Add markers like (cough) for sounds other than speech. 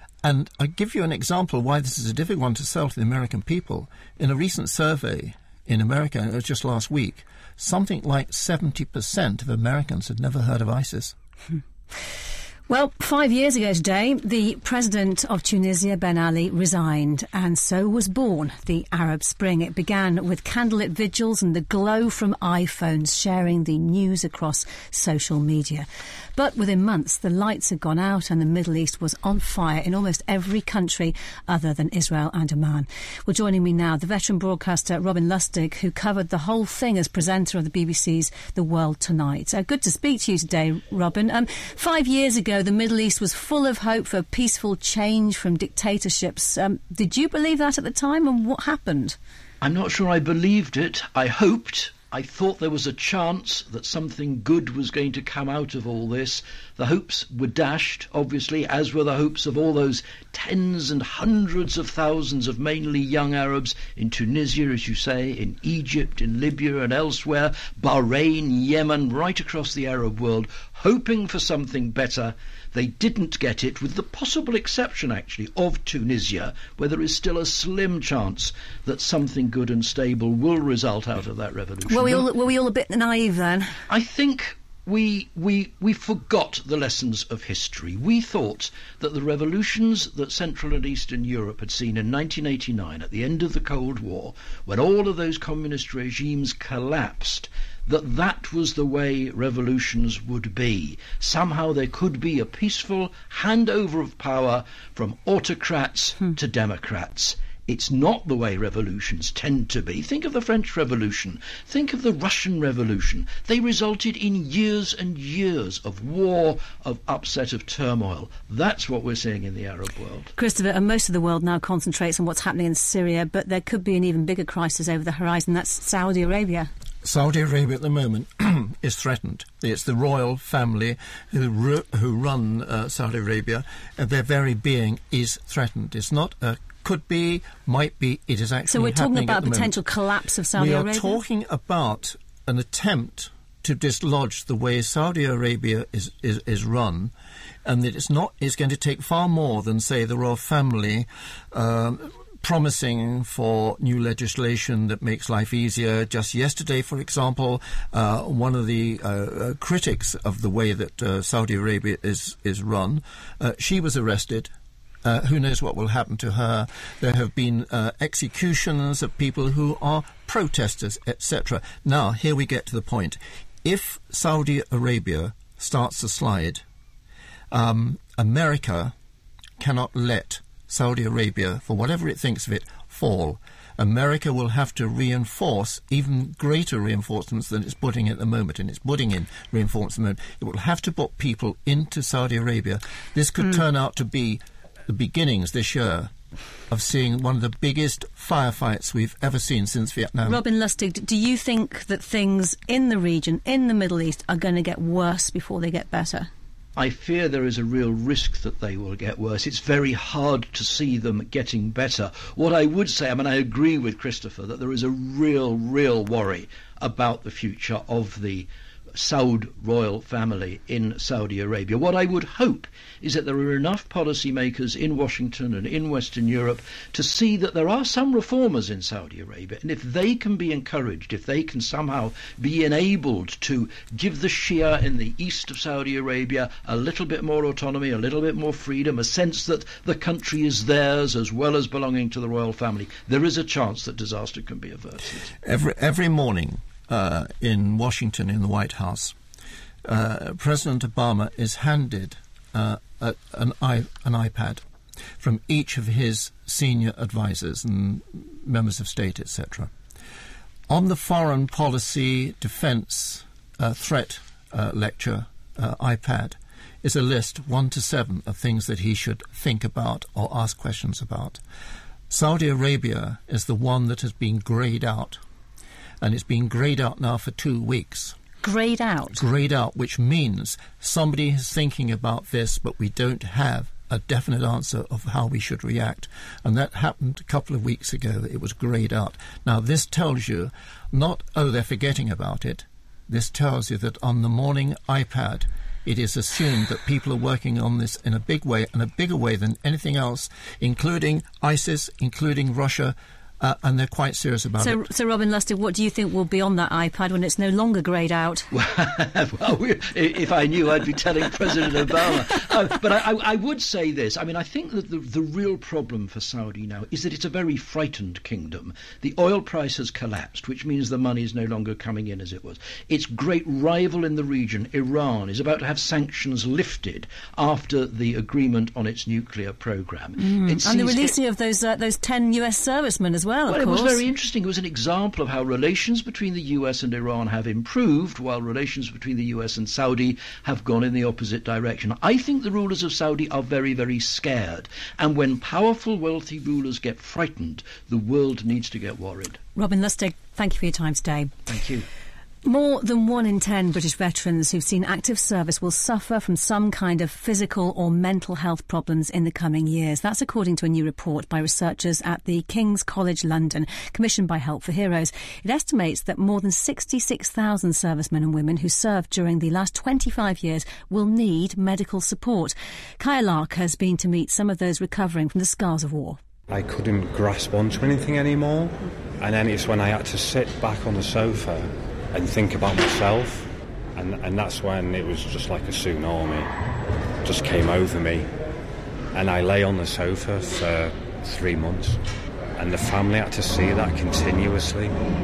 and I give you an example why this is a difficult one to sell to the American people. In a recent survey in America, it was just last week, something like 70% of Americans had never heard of ISIS. (laughs) Well, five years ago today, the president of Tunisia, Ben Ali, resigned, and so was born the Arab Spring. It began with candlelit vigils and the glow from iPhones sharing the news across social media. But within months, the lights had gone out and the Middle East was on fire in almost every country other than Israel and Oman. Well, joining me now, the veteran broadcaster Robin Lustig, who covered the whole thing as presenter of the BBC's The World Tonight. Uh, good to speak to you today, Robin. Um, five years ago, the Middle East was full of hope for peaceful change from dictatorships. Um, did you believe that at the time, and what happened? I'm not sure I believed it. I hoped I thought there was a chance that something good was going to come out of all this. The hopes were dashed, obviously, as were the hopes of all those tens and hundreds of thousands of mainly young Arabs in Tunisia, as you say, in Egypt, in Libya, and elsewhere, Bahrain, Yemen, right across the Arab world, hoping for something better they didn't get it, with the possible exception, actually, of Tunisia, where there is still a slim chance that something good and stable will result out of that revolution. Were we all, were we all a bit naive then? I think we, we, we forgot the lessons of history. We thought that the revolutions that Central and Eastern Europe had seen in 1989 at the end of the Cold War, when all of those communist regimes collapsed, that that was the way revolutions would be. Somehow there could be a peaceful handover of power from autocrats hmm. to democrats. It's not the way revolutions tend to be. Think of the French Revolution. Think of the Russian Revolution. They resulted in years and years of war, of upset, of turmoil. That's what we're seeing in the Arab world. Christopher, and most of the world now concentrates on what's happening in Syria, but there could be an even bigger crisis over the horizon. That's Saudi Arabia. Saudi Arabia at the moment (clears throat) is threatened. It's the royal family who ru- who run uh, Saudi Arabia, and their very being is threatened. It's not a could be, might be. It is actually. So we're talking about potential moment. collapse of Saudi Arabia. we are Arabia. talking about an attempt to dislodge the way Saudi Arabia is, is, is run, and that it's not. It's going to take far more than say the royal family. Um, Promising for new legislation that makes life easier. Just yesterday, for example, uh, one of the uh, uh, critics of the way that uh, Saudi Arabia is is run, uh, she was arrested who knows what will happen to her? There have been executions of people who are protesters, etc. Now, here we get to the point. If Saudi Arabia starts to slide, um, America cannot let Saudi Arabia, for whatever it thinks of it, fall. America will have to reinforce even greater reinforcements than it's putting at the moment, and it's putting in reinforcement. It will have to put people into Saudi Arabia. This could hmm. turn out to be the beginnings this year of seeing one of the biggest firefights we've ever seen since Vietnam. Robin Lustig, do you think that things in the region, in the Middle East, are going to get worse before they get better? I fear there is a real risk that they will get worse. It's very hard to see them getting better. What I would say, I mean, I agree with Christopher that there is a real, real worry about the future of the Saud royal family in Saudi Arabia. What I would hope is that there are enough policymakers in Washington and in Western Europe to see that there are some reformers in Saudi Arabia, and if they can be encouraged, if they can somehow be enabled to give the Shia in the east of Saudi Arabia a little bit more autonomy, a little bit more freedom, a sense that the country is theirs as well as belonging to the royal family, there is a chance that disaster can be averted. Every every morning uh, in Washington, in the White House, uh, President Obama is handed uh, a, an, i an iPad from each of his senior advisors and members of state, etc. On the foreign policy defense uh, threat uh, lecture iPad is a list one to seven of things that he should think about or ask questions about. Saudi Arabia is the one that has been greyed out, and it's been greyed out now for two weeks. Greyed out. Greyed out, which means somebody is thinking about this, but we don't have a definite answer of how we should react. And that happened a couple of weeks ago. It was greyed out. Now, this tells you not, oh, they're forgetting about it. This tells you that on the morning iPad, it is assumed that people are working on this in a big way, and a bigger way than anything else, including ISIS, including Russia, uh, and they're quite serious about So, it. so Robin Lustig, what do you think will be on that iPad when it's no longer greyed out? (laughs) well, we, if I knew, I'd be telling President Obama. Uh, but I, I, I would say this. I mean, I think that the, the real problem for Saudi now is that it's a very frightened kingdom. The oil price has collapsed, which means the money is no longer coming in as it was. Its great rival in the region, Iran, is about to have sanctions lifted after the agreement on its nuclear program. It Mm. And the sees- releasing of those uh, those ten US servicemen as well. Well, of it was very interesting. It was an example of how relations between the US and Iran have improved, while relations between the US and Saudi have gone in the opposite direction. I think the rulers of Saudi are very, very scared. And when powerful, wealthy rulers get frightened, the world needs to get worried. Robin Lustig, thank you for your time today. Thank you. More than one in ten British veterans who've seen active service will suffer from some kind of physical or mental health problems in the coming years. That's according to a new report by researchers at the King's College London, commissioned by Help for Heroes. It estimates that more than 66,000 servicemen and women who served during the last 25 years will need medical support. Kaya Lark has been to meet some of those recovering from the scars of war. I couldn't grasp onto anything anymore. And then it's when I had to sit back on the sofa and think about myself. And, and that's when it was just like a tsunami just came over me. And I lay on the sofa for three months. And the family had to see that continuously.